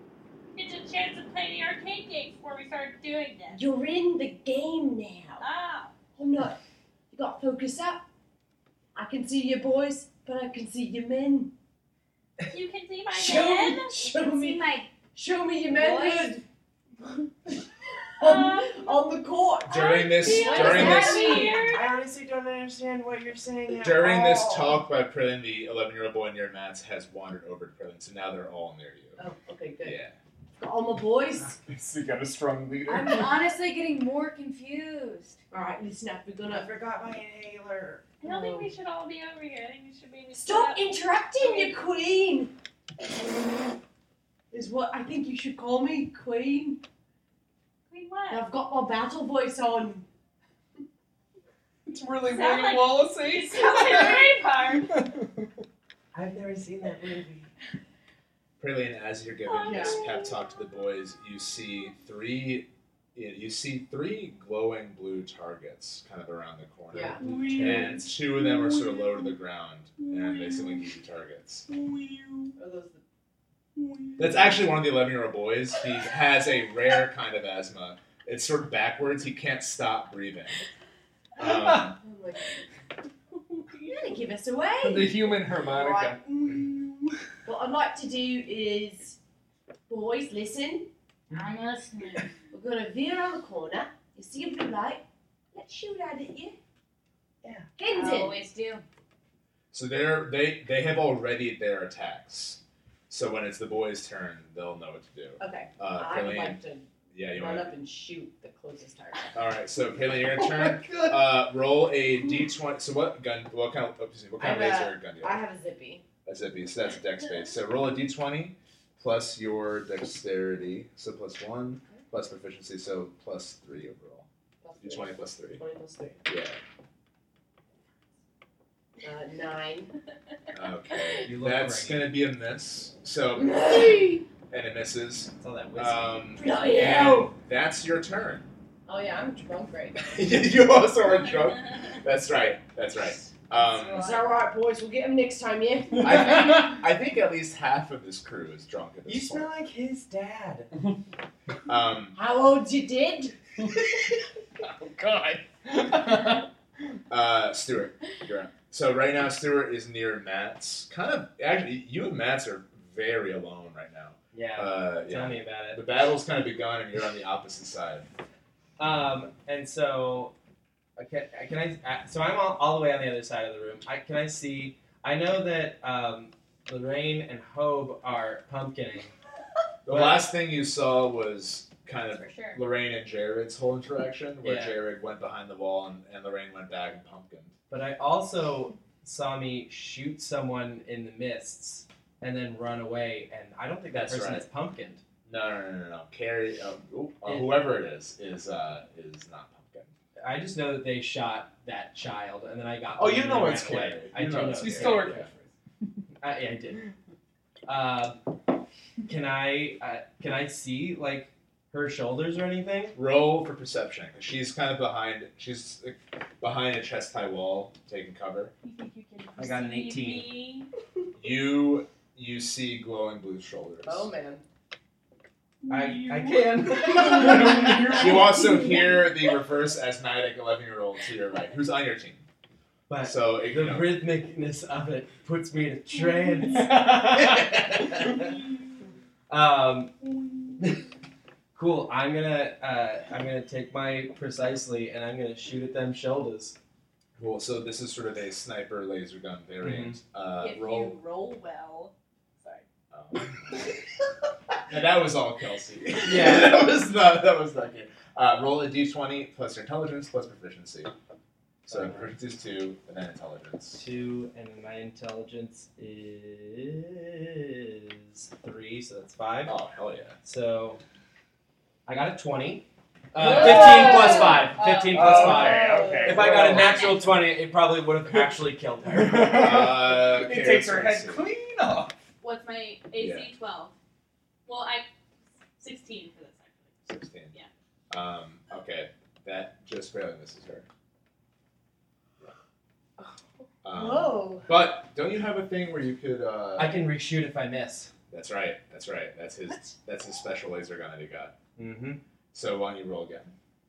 get a chance to play the arcade game before we started doing this. You're in the game now. Ah, Oh no. You got to focus up. I can see you, boys, but I can see your men. you can see my Show head. me, show See me, my show me your manhood. on, Um, on the court. During this, feeling during that this, weird. I honestly don't understand what you're saying. during this Oh. talk by Prillin, the 11 year old boy near Matt's has wandered over to Prillin, so now they're all near you. Oh, okay, good. Yeah. Got all my boys. He's got a strong I'm leader. honestly getting more confused. All right, listen up. We're gonna forgot my inhaler. I don't think we should all be over here. I think we should be. stop interrupting your queen. Is what I think you should call me, queen. Wait, what? I've got my battle voice on. It's really Sound William like- Wallace. Braveheart. I've never seen that movie. Prillin, as you're giving Oh, this pep talk to the boys, you see three. You you see three glowing blue targets kind of around the corner, Yeah. and two of them are sort of low to the ground, and they seem like easy targets. Are those That's actually one of the 11 year old boys. He has a rare kind of asthma. It's sort of backwards. He can't stop breathing. Um, the, oh my You're gonna give us away. Mm. the human harmonica. Mm. What I'd like to do is, boys, listen. I'm listening. We're gonna veer around the corner. You see a blue light. Let's shoot at it, yeah. Yeah. I Kenton. always do. So they're they they have already their attacks. So when it's the boys' turn, they'll know what to do. Okay. Uh, I would Praline- like to yeah, you run want. up and shoot the closest target. All right, so Praline, you're gonna turn. god. Uh, roll a d20. So what gun? What kind of? oh, excuse me, what kind I of uh, have a- laser gun do you I have? have a zippy. That's it. be- So that's dex based. So roll a d20 plus your dexterity. So plus one plus proficiency. So plus three overall. Plus three. D20 plus three. 20 plus three. Yeah. Uh, nine. Okay. You look That's great. gonna be a miss. So Three. and it misses. It's all that whiskey. Uh, Um, Oh, Bloody and hell. that's your turn. Oh yeah, I'm drunk right now. you also are drunk. That's right. That's right. Um, It's alright, boys. We'll get him next time, yeah. I, I think at least half of this crew is drunk at this You point. smell like his dad. Um, How old you did? Oh god. uh, Stuart, you're up. So right now, Stuart is near Matt's. Kind of actually, you and Matt's are very alone right now. Yeah. Uh, Tell yeah. me about it. The battle's kind of begun, and you're on the opposite side. Um, and so Okay, can I? uh, So I'm all, all the way on the other side of the room. I can I see? I know that um, Lorraine and Hobe are pumpkining. The Well- last thing you saw was kind of for sure. Lorraine and Jared's whole interaction, where Yeah. Jared went behind the wall and, and Lorraine went back and pumpkin. But I also saw me shoot someone in the mists and then run away. And I don't think that That's person right. is pumpkined. No, no, no, no, no. Carrie, um, ooh, uh, Yeah. whoever it is, is uh, is not pumpkin. I just know that they shot that child, and then I got. Oh, them you and know ran it's away. Carrie. I You do know know. it's We it's still Carrie. work Yeah. I, yeah, I did. Uh, can I? Uh, can I see like her shoulders or anything? Roll for perception. 'cause She's kind of behind. She's uh, behind a chest high wall, taking cover. You think you can I got an perceive 18. me? You you see glowing blue shoulders. Oh man. I, I You- can. You also hear the reverse asthmatic eleven year old to your right, who's on your team. but So it, the you know, rhythmicness of it puts me in a trance. um, cool. I'm gonna uh, I'm gonna take my precisely and I'm gonna shoot at them shoulders. Cool. So this is sort of a sniper laser gun variant. Mm-hmm. Uh, if roll. you roll well, sorry. Oh. and that was all Kelsey. Yeah. that was not. That was not good. Uh, roll a d20 plus your intelligence plus proficiency. So proficiency is two, and then intelligence. Two and my intelligence is three, so that's five. Oh hell yeah! So I got a twenty. Uh, Uh, Fifteen plus five. Oh. Fifteen plus okay, five. okay. If I got a well. natural twenty, it probably would have actually killed her. Uh, okay, it takes her let's head see. clean off. What's my AC? Twelve. Well, I sixteen for this actually. Sixteen. Yeah. Um. Okay. That just barely misses her. Uh, Um, Whoa. But don't you have a thing where you could? Uh, I can reshoot if I miss. That's right. That's right. That's his. That's his special laser gun that he got. Mm-hmm. So why don't you roll again? I